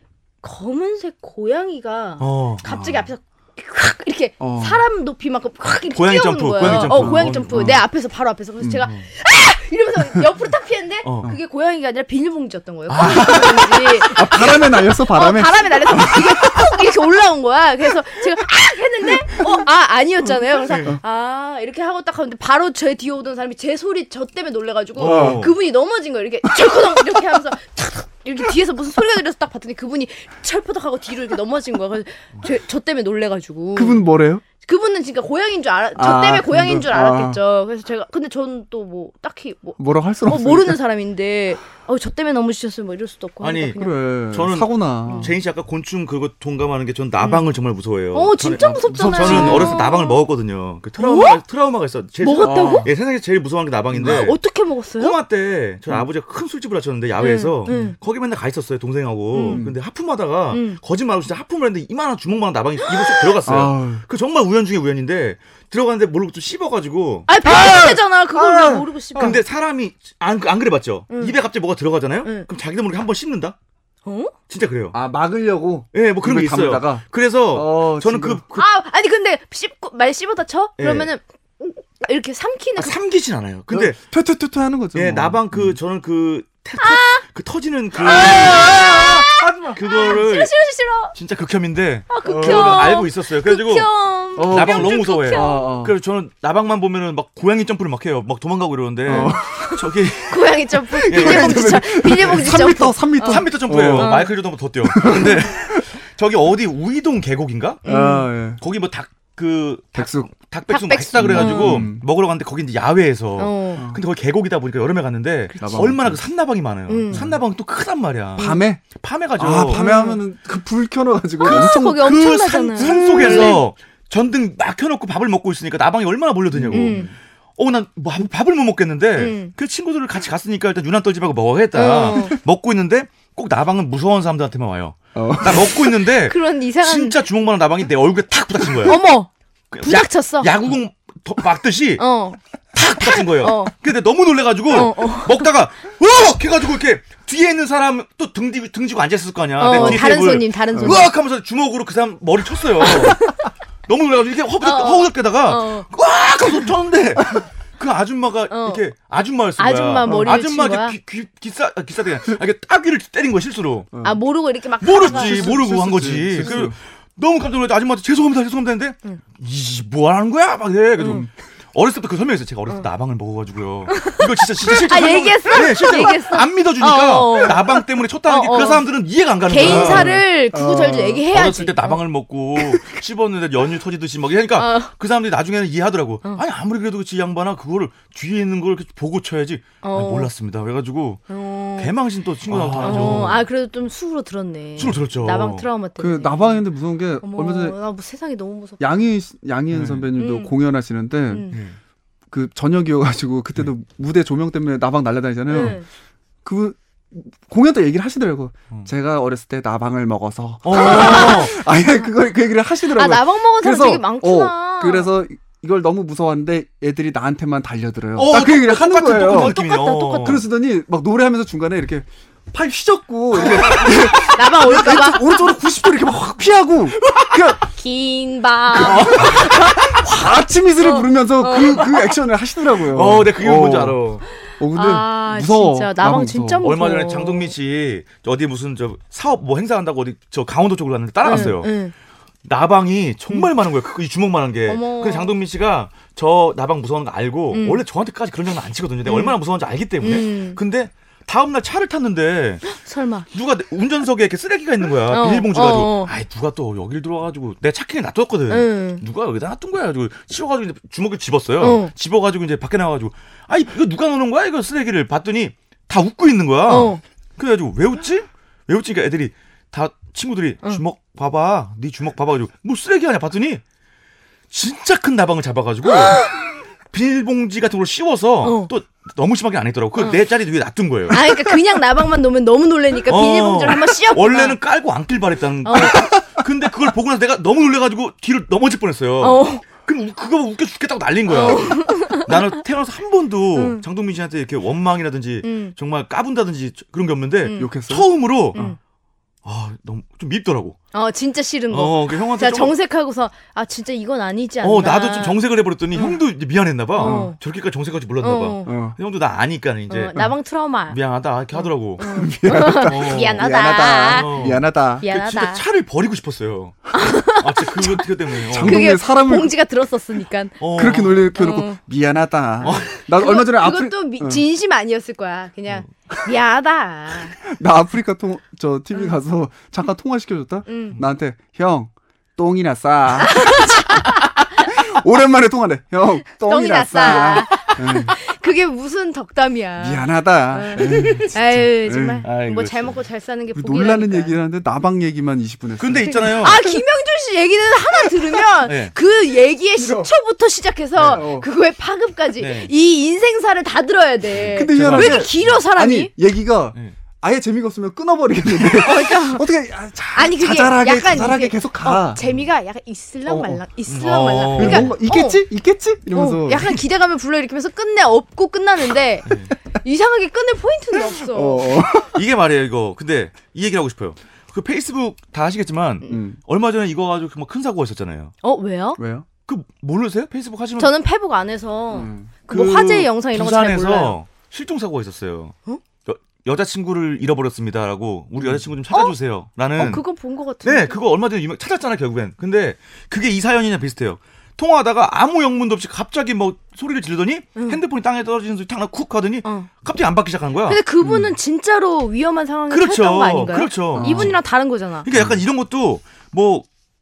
검은색 고양이가 어. 갑자기 앞에서 확 이렇게 어. 사람 높이만큼 확 이렇게 고양이 뛰어오는 점프, 거예요. 고양이 점프. 어, 고양이 어, 점프. 어. 내 앞에서 바로 앞에서 그래서 음. 제가 아! 이러면서 옆으로 딱 피했는데 어. 그게 고양이가 아니라 비닐봉지였던 거예요. 지 아, 바람에 날렸어 바람에 어, 바람에 날려서 아. 이게 푹 이렇게 올라온 거야. 그래서 제가 아 했는데 어 아 아니었잖아요. 네. 그래서 아 이렇게 하고 딱 하는데 바로 제 뒤에 오던 사람이 제 소리 저 때문에 놀래가지고 어. 그분이 넘어진 거예요. 이렇게 철커덕 이렇게 하면서 탁 이렇게 뒤에서 무슨 소리가 들려서 딱 봤더니 그분이 철퍼덕하고 뒤로 이렇게 넘어진 거야. 그래서 제, 저 때문에 놀래가지고 그분 뭐래요 그분은 진짜 고양인 줄 알아. 저 아, 때문에 고양인 그분도- 줄 알았겠죠. 그래서 제가 근데 저는 또 뭐 딱히 뭐 뭐라고 할 수는 어, 없어 모르는 사람인데 어저 때문에 넘어지셨으면 뭐 이럴 수도 없고 아니, 하니까 그냥 그래 저는- 사고나 어. 제인 씨 아까 곤충 그거 동감하는 게 전 나방을 정말 무서워해요. 어 진짜 저는- 무섭잖아요. 뭐? 저는 어렸을 때 나방을 먹었거든요. 그 트라우마, 트라우마가 있어. 제일 먹었다고? 아. 예, 세상에서 제일 무서워하는 게 나방인데. 어떻게 먹었어요? 음. 꼬마 때 저희 아버지가 큰 술집을 하셨는데 야외에서 응, 응. 거기 맨날 가 있었어요 동생하고 음. 근데 하품하다가 응. 거짓말하고 진짜 하품을 했는데 이만한 주먹만한 나방이 입에 쏙 들어갔어요 아유. 그 정말 우연 중에 우연인데 들어갔는데 모르고 좀 씹어가지고 아니 배고프잖아 그걸 아! 왜 모르고 씹어 근데 사람이 안, 안 그래 봤죠 입에 갑자기 뭐가 들어가잖아요 응. 그럼 자기도 모르게 한 번 씹는다 어? 진짜 그래요 아 막으려고 예 뭐 그런 게 입을 있어요 다물다가? 그래서 어, 저는 지금. 그, 그 아 아니 근데 씹고 말 씹어다 쳐? 예. 그러면은 이렇게 삼키는 아, 그 삼기진 않아요 근데 퇴퇴퇴퇴 어, 하는 거죠 예 뭐. 나방 그 저는 그, 태, 그 터지는 아, 그 그거를 싫어 싫어 싫어 진짜 극혐인데 어, 아 그거를 극혐 알고 있었어요 그래가지고 극혐 어. 나방 너무 좀 무서워해. 아, 아. 그래서 저는 나방만 보면은 막 고양이 점프를 막 해요. 막 도망가고 이러는데 어. 저기 고양이 점프 예, 비닐봉지 점프 비닐봉지 3m, 점프 3m. 3m 점프예요. 어. 마이클 조던보다 더 뛰어. 근데 저기 어디 우이동 계곡인가? 아, 예. 거기 뭐 닭 그 백숙. 닭백숙. 닭백숙 맛있다 그래가지고 음. 먹으러 갔는데 거기 이제 야외에서. 어. 근데 거기 계곡이다 보니까 여름에 갔는데 그렇지. 얼마나 그 산나방이 많아요. 음. 산나방 또 크단 말이야. 밤에? 밤에 가죠. 아, 밤에 하면은 그 불 켜놔가지고 엄청. 음. 거기 그 엄청나잖아 음, 산, 산 속에서 네. 전등 막 켜놓고 밥을 먹고 있으니까 나방이 얼마나 몰려드냐고. 음. 어, 난 뭐, 한- 밥을 못 먹겠는데, 음. 그 친구들을 같이 갔으니까 일단 유난 떨지 말고 먹어야겠다. 어. 먹고 있는데, 꼭 나방은 무서운 사람들한테만 와요. 어. 나 먹고 있는데, 그런 이상한 진짜 주먹만한 나방이 내 얼굴에 탁 부닥친 거예요. 어머 그 부닥쳤어 야, 야구공 더- 막듯이 어 탁 부닥친 거예요. 어. 근데 너무 놀래가지고, 어, 어. 먹다가, 으악! 해가지고 이렇게 뒤에 있는 사람 또 등지고, 등지고 앉아있을 거 아니야. 어, 내 뒤에 다른 테이블. 손님 다른 손님 으악! 하면서 주먹으로 그 사람 머리 쳤어요. 너무 놀래가지고 이렇게 어, 어. 허우적, 대다가 어. 꽉 하고 쳤는데 그 아줌마가 어. 이렇게 아줌마였을 거야. 어. 아줌마 머리를 아줌마 친 거야? 이렇게 귀, 귀, 기싸 아, 기싸대 아니라 이렇게 따귀를 때린 거야 실수로. 아 모르고 이렇게 막 모르지 하다가. 실수, 모르고 실수지, 한 거지. 실수. 그 너무 깜짝 놀라서 아줌마한테 죄송합니다 죄송합니다 했는데 이 뭐 하는 거야 막 이래. 그래서 어렸을 때부터 그 설명했어요. 제가 어렸을 때 나방을 먹어가지고요. 이거 진짜 진짜 실제 아, 설명- 얘기했어? 네, 실제 얘기했어? 안 믿어주니까 어, 어. 나방 때문에 쳤다는 게 어, 어. 그 사람들은 이해가 안 가는 거야. 개인사를 구구절절 어. 얘기해야지. 어렸을 때 나방을 먹고 씹었는데 연유 터지듯이 막 이러니까 어. 그 사람들이 나중에는 이해하더라고. 아니 아무리 그래도 그치 이 양반아 그거를 뒤에 있는 걸 이렇게 보고 쳐야지. 어. 아니, 몰랐습니다. 그래가지고 어. 개망신 또 친구 나타나죠. 어, 아 그래도 좀 수로 들었네. 술을 들었죠. 나방 트라우마 때문에. 그 나방인데 무서운 게 어머, 얼마 전에 나뭐 세상이 너무 무섭다. 양희 양희은 네. 선배님도 음. 공연하시는데 응. 음. 그 저녁이어가지고 그때도 네. 무대 조명 때문에 나방 날려다니잖아요. 응. 그 공연 때 얘기를 하시더라고. 음. 제가 어렸을 때 나방을 먹어서 어. 아예 그걸 그 얘기를 하시더라고요. 아 나방 먹은 사람 되게 많구나. 어, 그래서 이걸 너무 무서웠는데 애들이 나한테만 달려들어요. 어, 딱 그 얘기를 하는 똑같은, 거예요. 똑같은 느낌이에요. 똑같다, 똑같다. 그러시더니 막 노래하면서 중간에 이렇게 팔 휘젓고 이렇게 나방 올까봐 왼쪽, 오른쪽으로 90도 이렇게 막 확 피하고 그냥 아, 긴바. 아침 이슬을 어, 부르면서 그 그 액션을 하시더라고요. 어, 내 그게 어. 뭔지 알아. 어 근데 아 무서워. 진짜 나방 나방 무서워. 진짜 무서워. 얼마 전에 장동민 씨 어디 무슨 저 사업 뭐 행사한다고 어디 저 강원도 쪽으로 갔는데 따라갔어요. 응, 나방이 정말 많은 거예요. 그 주먹만한 게. 음. 어머. 근데 장동민 씨가 저 나방 무서운 거 알고 음. 원래 저한테까지 그런 장난 안 치거든요. 내가 음. 얼마나 무서운지 알기 때문에. 음. 근데 다음 날 차를 탔는데 응. 설마. 누가 내- 운전석에 이렇게 쓰레기가 있는 거야. 어, 비닐봉지 가지고. 어, 어. 아이 누가 또 여길 들어와가지고 내가 차키에 놔뒀거든. 응. 누가 여기다 놔둔 거야. 가지고 치워가지고 이제 주먹을 집었어요. 어. 집어가지고 이제 밖에 나와가지고 아이 이거 누가 놓는 거야 이거 쓰레기를 봤더니 다 웃고 있는 거야. 어. 그래가지고 왜 웃지? 왜 웃지? 그러니까 애들이 다 친구들이 주먹 봐봐, 네 주먹 봐봐가지고 뭐 쓰레기 하냐 봤더니 진짜 큰 나방을 잡아가지고 비닐봉지 같은 걸 씌워서 어. 또 너무 심하게 안 했더라고. 그내 자리 위에 놔둔 거예요. 아 그러니까 그냥 나방만 놓으면 너무 놀래니까 어. 비닐봉지를 한번 씌웠구나. 원래는 깔고 앉길 어. 바랬다는. 근데 그걸 보고 나서 내가 너무 놀래가지고 뒤로 넘어질 뻔했어요. 어. 그럼 우- 그거 웃겨 죽겠다고 날린 거야. 나는 태어나서 한 번도 장동민 씨한테 이렇게 원망이라든지 음. 정말 까분다든지 저- 그런 게 없는데 음. 욕했어요? 처음으로 음. 아 너무 좀 밉더라고. 어 진짜 싫은 거. 어, 그 형한테 자 좀- 정색하고서 아 진짜 이건 아니지 않나. 음. 어 나도 좀 정색을 해버렸더니 형도 이제 미안했나 봐. 어. 저렇게까지 정색할지 몰랐나 어. 봐. 어. 형도 나 아니까 이제 어, 나방 트라우마. 미안하다 이렇게 하더라고. 어. 미안하다. 미안하다. 어. 미안하다. 그 진짜 미안하다. 차를 버리고 싶었어요. 아 진짜 그거 그거 때문에. 어. 장동- 그게 근데 사람을- 봉지가 들었었으니까. 어. 그렇게 놀려놓고 어. 미안하다. 나 얼마 전에 아프리 그것도 미- 어. 진심 아니었을 거야. 그냥 미안하다. 나 아프리카 통 저 TV 가서 잠깐 통화 시켜줬다. 응. 나한테 형 똥이나 싸. 오랜만에 통화네. 형 똥이나 싸. 똥이나 싸. 응, 그게 무슨 덕담이야. 미안하다. 에이, 진짜. 아유 정말 아이고, 뭐 진짜. 잘 먹고 잘 사는 게 우리 복이라니까. 그 놀라는 얘기를 하는데 나방 얘기만 20분 했어. 근데 있잖아요. 아 김영준 씨 얘기는 하나 들으면 네. 그 얘기의 시초부터 시작해서 네, 어. 그거의 파급까지 네. 이 인생사를 다 들어야 돼. 근데 죄송합니다. 희한하게 네. 왜 이렇게 길어 사람이? 아니 얘기가 네. 아예 재미가 없으면 끊어버리겠는데 어떻게 아, 자, 그러니까. 아니, 그게 자잘하게 약간 자잘하게 이게- 계속 가. 어, 재미가 약간 어, 어. 있을랑말랑 있을랑말랑. 어. 그러니까 뭔가 있겠지 있겠지 어, 이러면서 어, 약간 기대감을 불러일으키면서 끝내 없고 끝나는데 네. 이상하게 끝낼 포인트는 없어. 어, 어. 이게 말이에요 이거. 근데 이 얘기를 하고 싶어요. 그 페이스북 다 아시겠지만 음. 얼마 전에 이거 가지고 정말 큰 사고가 있었잖아요. 어, 왜요? 왜요? 그 모르세요? 페이스북 하시면 저는 페북 안 해서 음. 그뭐 화제 영상 이런 거 잘 부산에서 몰라요. 실종 사고가 있었어요. 어? 음. 여, 자친구를 잃어버렸습니다라고 우리 여자친구 좀 찾아주세요. 라는 어, 그거 본 것 같은데. 네 그거 얼마 전에 유명 찾았잖아 결국엔. 근데 그게 이 사연이냐 비슷해요. 통화하다가 아무 영문도 없이 갑자기 뭐 소리를 지르더니 핸드폰이 땅에 떨어지는 소리 탁 하나 쿡 하더니 어. 갑자기 안 받기 시작한 거야. 근데 그분은 진짜로 위험한 상황에 아. 음. 그렇죠. 처했던 거 아닌가요? 어. 그렇죠. 이분이랑 다른 거잖아. 그러니까 약간 이런 것도 뭐